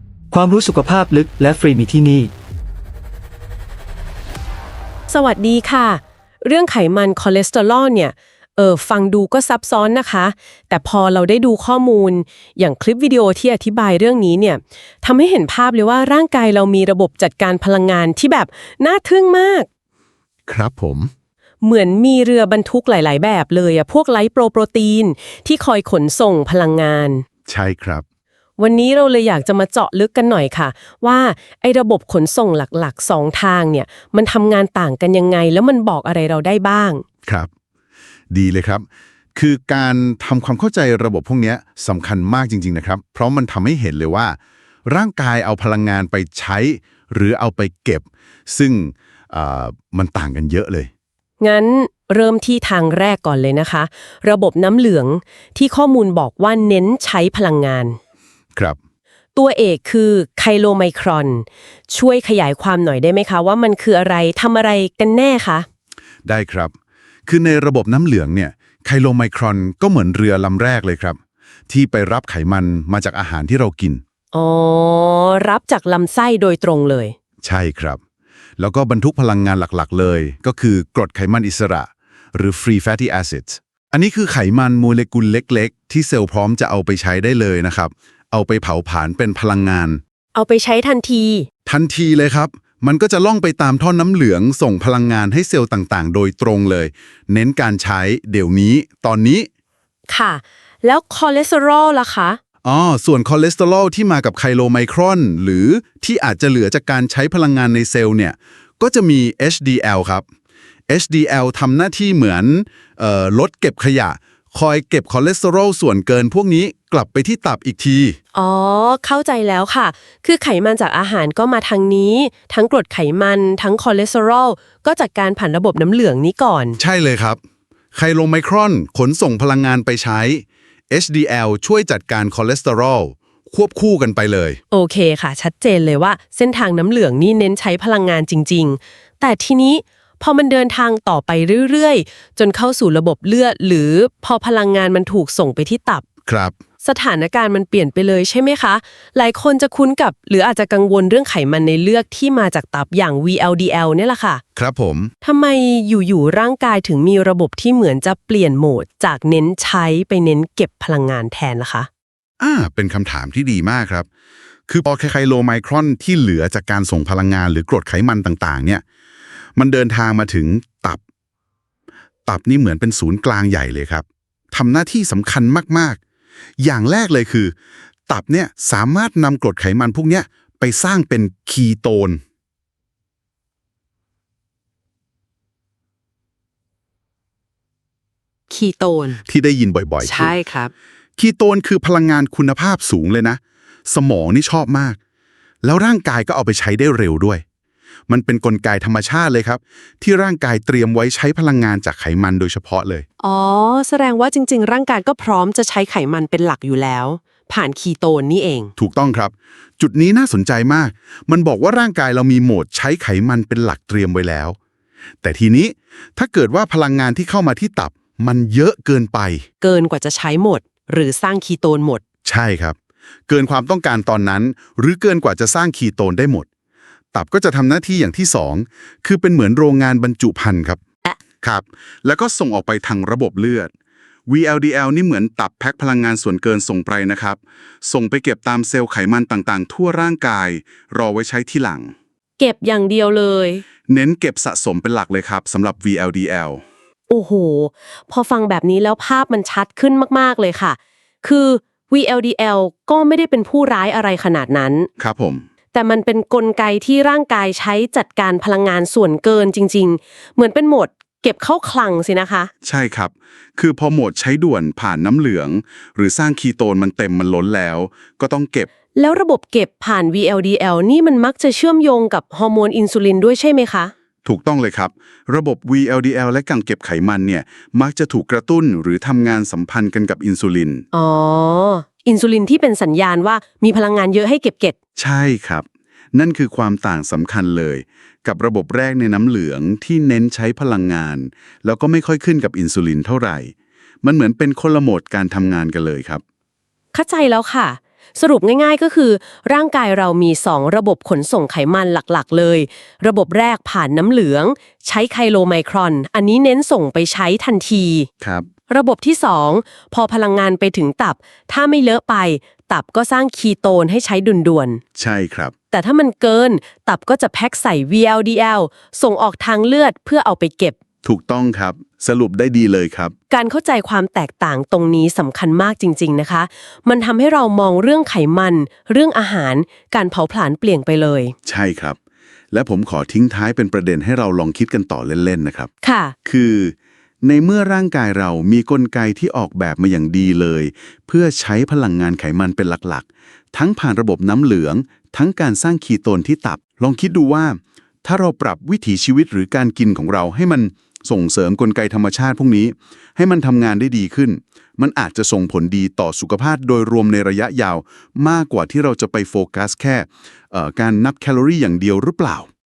ความรู้สุขภาพลึกและฟรีมีที่นี่ สวัสดีค่ะ เรื่องไขมันคอเลสเตอรอลเนี่ย เออฟังดูก็ซับซ้อนนะคะ แต่พอเราได้ดูข้อมูล อย่างคลิปวิดีโอที่อธิบายเรื่องนี้เนี่ยทำให้เห็นภาพเลยว่าร่างกายเรามีระบบจัดการพลังงานที่แบบน่าทึ่งมาก ครับผม เหมือนมีเรือบรรทุกหลาย ๆ แบบเลยอะพวกไลโปรโปรตีน ที่คอยขนส่งพลังงาน ใช่ครับ วันนี้เราเลยอยากจะมาเจาะลึกกันหน่อยค่ะ ว่าไอ้ระบบขนส่งหลักๆสองทางเนี่ย มันทำงานต่างกันยังไง แล้วมันบอกอะไรเราได้บ้าง ครับ ดีเลยครับ คือการทำความเข้าใจระบบพวกเนี้ยสำคัญมากจริง ๆ นะครับ เพราะมันทำให้เห็นเลยว่า ร่างกายเอาพลังงานไปใช้ หรือเอาไปเก็บ ซึ่งเอ่อมันต่างกันเยอะเลย งั้นเริ่มที่ทางแรกก่อนเลยนะคะ ระบบน้ำเหลืองที่ข้อมูลบอกว่าเน้นใช้พลังงาน ครับ ตัวเอกคือไคโลไมครอน ช่วยขยายความหน่อยได้ไหมคะว่ามันคืออะไรทำอะไรกันแน่คะได้ครับ คือในระบบน้ำเหลืองเนี่ยไคโลไมครอนก็เหมือนเรือลำแรกเลยครับ ที่ไปรับไขมันมาจากอาหารที่เรากิน อ๋อรับจากลำไส้โดยตรงเลย ใช่ครับ แล้วก็บรรทุกพลังงานหลักๆ เลย ก็คือกรดไขมันอิสระ หรือ free fatty acids อันนี้คือไขมันโมเลกุลเล็ก ๆ ที่เซลล์พร้อมจะเอาไปใช้ได้เลยนะครับ เอาไปเผาผลาญเป็นพลังงาน เอาไปใช้ทันที ทันทีเลยครับ มันก็จะล่องไปตามท่อน้ำเหลืองส่งพลังงานให้เซลล์ต่างๆ โดยตรงเลย เน้นการใช้เดี๋ยวนี้ ตอนนี้ ค่ะ แล้วคอเลสเตอรอลล่ะคะ อ๋อส่วนคอเลสเตอรอลที่มากับไคโลไมครอน หรือที่อาจจะเหลือจากการใช้พลังงานในเซลล์เนี่ย ก็จะมี HDL ครับ HDL ทำหน้าที่เหมือนเออลดเก็บขยะ คอยเก็บคอเลสเตอรอลส่วนเกินพวกนี้กลับไปที่ตับอีกที อ๋อ เข้าใจแล้วค่ะ คือไขมันจากอาหารก็มาทางนี้ ทั้งกรดไขมัน ทั้งคอเลสเตอรอล ก็จากการผ่านระบบน้ำเหลืองนี้ก่อน ใช่เลยครับ ไคโลไมครอนขนส่งพลังงานไปใช้ HDL ช่วยจัดการคอเลสเตอรอลควบคู่กันไปเลย โอเคค่ะ ชัดเจนเลยว่าเส้นทางน้ำเหลืองนี่เน้นใช้พลังงานจริง ๆ แต่ทีนี้พอมันเดินทางต่อไปเรื่อย ๆ จนเข้าสู่ระบบเลือด หรือพอพลังงานมันถูกส่งไปที่ตับ ครับ สถานการณ์มันเปลี่ยนไปเลยใช่ไหมคะ หลายคนจะคุ้นกับ หรืออาจจะกังวลเรื่องไขมันในเลือดที่มาจากตับอย่าง VLDL เนี่ยแหละค่ะ ครับผม ทำไมอยู่ๆร่างกายถึงมีระบบที่เหมือนจะเปลี่ยนโหมด จากเน้นใช้ไปเน้นเก็บพลังงานแทนล่ะคะ อ่า เป็นคำถามที่ดีมากครับ คือพอไคโลไมครอนที่เหลือจากการส่งพลังงานหรือกรดไขมันต่างๆ เนี่ย มันเดินทางมาถึงตับ ตับนี่เหมือนเป็นศูนย์กลางใหญ่เลยครับทำหน้าที่สำคัญมากๆ อย่างแรกเลยคือ ตับเนี่ยสามารถนำกรดไขมันพวกเนี้ยไปสร้างเป็นคีโตน คีโตน ที่ได้ยินบ่อยๆ ใช่ครับ คีโตนคือพลังงานคุณภาพสูงเลยนะ สมองนี่ชอบมาก แล้วร่างกายก็เอาไปใช้ได้เร็วด้วย มันเป็นนกลไกธรรมชาติเลยครับ ที่ร่างกายเตรียมไว้ใช้พลังงานจากไขมันโดยเฉพาะเลย อ๋อ แสดงว่าจริง ๆ ร่างกายก็พร้อมจะใช้ไขมันเป็นหลักอยู่แล้ว ผ่านคีโตนนี่เอง ถูกต้องครับ จุดนี้น่าสนใจมาก มันบอกว่าร่างกายเรามีโหมดใช้ไขมันเป็นหลักเตรียมไว้แล้ว แต่ทีนี้ถ้าเกิดว่าพลังงานที่เข้ามาที่ตับ มันเยอะเกินไป เกินกว่าจะใช้หมด หรือสร้างคีโตนหมด ใช่ครับ เกินความต้องการตอนนั้น หรือเกินกว่าจะสร้างคีโตนได้หมด ตับก็จะทำหน้าที่อย่างที่สองคือเป็นเหมือนโรงงานบรรจุภัณฑ์ครับครับ แล้วก็ส่งออกไปทางระบบเลือด VLDL นี่เหมือนตับแพ็คพลังงานส่วนเกินส่งไปนะครับ ส่งไปเก็บตามเซลล์ไขมันต่างๆ ทั่วร่างกาย รอไว้ใช้ที่หลัง เก็บอย่างเดียวเลย เน้นเก็บสะสมเป็นหลักเลยครับสำหรับ VLDL โอ้โห พอฟังแบบนี้แล้วภาพมันชัดขึ้นมากๆเลยค่ะ คือ VLDL ก็ไม่ได้เป็นผู้ร้ายอะไรขนาดนั้น ครับผม แต่มันเป็นนกลไกที่ร่างกายใช้จัดการพลังงานส่วนเกินจริง ๆ เหมือนเป็นโหมดเก็บเข้าคลังสินะคะ ใช่ครับ คือพอโหมดใช้ด่วนผ่านน้ำเหลือง หรือสร้างคีโตนมันเต็มมันล้นแล้ว ก็ต้องเก็บ แล้วระบบเก็บผ่าน VLDL นี่มันมักจะเชื่อมโยงกับฮอร์โมนอินซูลินด้วยใช่ไหมคะ ถูกต้องเลยครับ ระบบ VLDL และกังเก็บไขมันเนี่ยมักจะถูกกระตุ้นหรือทำงานสัมพันธ์กันกับอินซูลิน อ๋อ อินซูลินที่เป็นสัญญาณว่ามีพลังงานเยอะให้เก็บเก็บ ใช่ครับ นั่นคือความต่างสำคัญเลย กับระบบแรกในน้ำเหลืองที่เน้นใช้พลังงาน แล้วก็ไม่ค่อยขึ้นกับอินซูลินเท่าไหร่ มันเหมือนเป็นคนละโหมดการทำงานกันเลยครับ เข้าใจแล้วค่ะ สรุปง่ายๆก็คือ ร่างกายเรามี 2 ระบบขนส่งไขมันหลักๆ เลย ระบบแรกผ่านน้ำเหลือง ใช้ไคโลไมครอน อันนี้เน้นส่งไปใช้ทันที ครับ ระบบที่ 2 พอพลังงานไปถึงตับ ถ้าไม่เลอะไป ตับก็สร้างคีโตนให้ใช้ด่วนใช่ครับๆแต่ถ้ามันเกิน ตับก็จะแพ็กใส่ VLDL ส่งออกทางเลือดเพื่อเอาไปเก็บ ถูกต้องครับ สรุปได้ดีเลยครับ การเข้าใจความแตกต่างตรงนี้สำคัญมากจริง ๆนะคะ มันทำให้เรามองเรื่องไขมัน เรื่องอาหาร การเผาผลาญเปลี่ยนไปเลย ใช่ครับ และผมขอทิ้งท้ายเป็นประเด็นให้เราลองคิดกันต่อเล่นๆนะครับ ค่ะ คือ ในเมื่อร่างกายเรามีกลไกที่ออกแบบมาอย่างดีเลย เพื่อใช้พลังงานไขมันเป็นหลักๆ ทั้งผ่านระบบน้ำเหลือง ทั้งการสร้างคีโตนที่ตับ ลองคิดดูว่า ถ้าเราปรับวิถีชีวิตหรือการกินของเราให้มันส่งเสริมกลไกธรรมชาติพวกนี้ ให้มันทำงานได้ดีขึ้น มันอาจจะส่งผลดีต่อสุขภาพโดยรวมในระยะยาว มากกว่าที่เราจะไปโฟกัสแค่การนับแคลอรี่อย่างเดียวหรือเปล่า